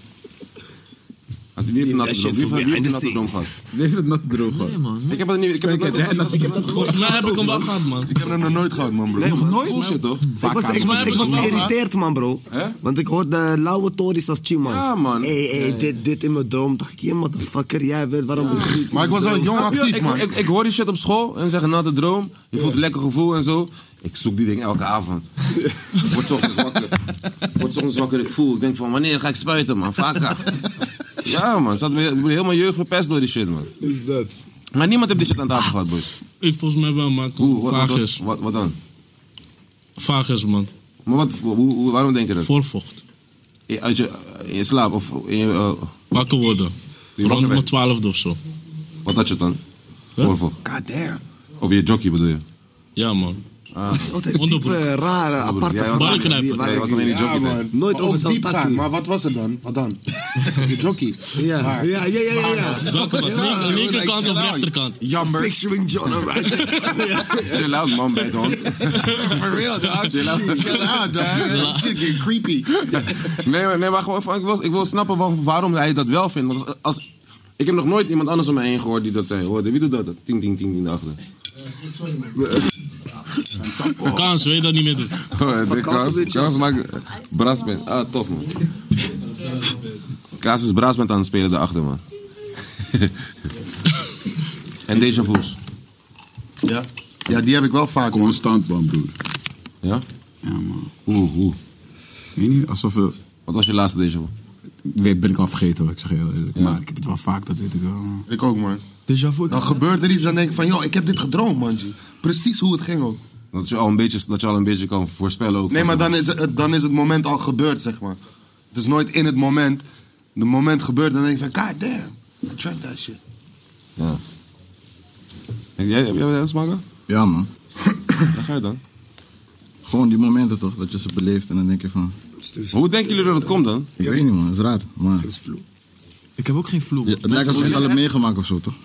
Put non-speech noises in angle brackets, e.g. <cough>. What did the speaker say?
Had wie heeft een natte That droom? shit Wie was heeft- wie heeft een behind natte the droom gehad? Wie heeft het natte droom gehad? Nee, man. Ik heb het niet. Ik heb het Kijk, nooit jij- gehad. Volgens mij heb ik hem wel gehad, man. Ik heb hem nog nooit gehad, man, bro. Nee, Nog man. nooit, Bullshit, toch? Ik was, ik was, ik was geïrriteerd, man, bro. Hè? Want ik hoorde lauwe tories als chill, man. Ja, man. Hé, hé, dit, dit in mijn droom. Dacht ik, je motherfucker, jij weet waarom ik niet... Maar ik was wel jong Snap je? actief, ik, man. Ik, ik hoor die shit op school en zeg een natte droom. Je voelt een lekker gevoel en zo. Ik zoek die ding elke avond. Ik word 's ochtends wakker. Ik word 's ochtends wakker. Ik voel. Ik denk van wanneer ga ik spuiten, man. Vaker. <laughs> Ja, man. Zat me, ik ben helemaal jeugd verpest door die shit, man. Is dat? Maar niemand heeft die shit aan Ah, tafel gehad, boys. Ik volgens mij wel, maar Hoe? Wat, wat, wat, Vagus. wat, wat dan? Vagus, man. Maar wat, hoe, hoe- waarom denk je dat? Voorvocht. In- Uit je, in je slaap of in je, eh, Wakker worden. wakker Rond mijn werd. twaalfde of zo. wat had je dan? Huh? Voorval. God damn. Of je jockey bedoel je? Ja, man. Altijd Onderbroek. diepe, rare, aparte Jij was- vragen Ballenknijper. die- waar Jij ik- was nog in die jockey. tijd. Nooit Maar over ook zo'n diep takkie. gaan. Maar wat was het dan? Wat dan? Je jockey. Ja, Maar- ja, ja, ja, ja, ja. Welke was? Ja, Linker- dude, Linkerkant like, of chill out. rechterkant? Jammer. Picturing John alright. Chill out, man, bij het hond. For real, <laughs> dog. Chill out. Chill out, <laughs> dog. Shit get creepy. <laughs> Nee, maar- nee, maar gewoon, van- ik, wil, ik wil snappen wa- waarom hij dat wel vindt. Want als, als- ik heb nog nooit iemand anders om me heen gehoord die dat zei. Hoorde. Wie doet dat? Ting, ting, ting, ting, <laughs> achter. Kans, weet je dat niet meer doen. De kans, Bacassevich. kans maakt braasband. Ah, tof man. Kaas is braasband aan het spelen daarachter, man. <laughs> en deze voels. Ja. Ja, die heb ik wel vaak. Constant, man, broer. Ja? Ja, man. Oeh, oeh. Weet niet, alsof... we- Wat was je laatste deze Ik weet, ben ik al vergeten, hoor, ik zeg je heel eerlijk. Maar ik heb het wel vaak, dat weet ik wel. man. Ik ook, man. Déjà vu. Dan gebeurt er iets, dan denk ik van, joh, ik heb dit gedroomd, man. G. Precies hoe het ging ook. Dat je al een beetje, dat je al een beetje kan voorspellen ook. Nee, maar dan is, het, dan is het moment al gebeurd, zeg maar. Het is nooit in het moment. De moment gebeurt, dan denk ik van, god damn. I tried that shit. Ja. Heb jij, heb jij dat smaken? Ja, man. Waar ga je dan? Gewoon die momenten toch, dat je ze beleeft en dan denk je van... Hoe denken jullie dat het komt dan? Ik weet niet, man. Dat is raar. Maar Ik heb ook geen vloer. Ja, het lijkt alsof je het al hebt meegemaakt of zo, toch?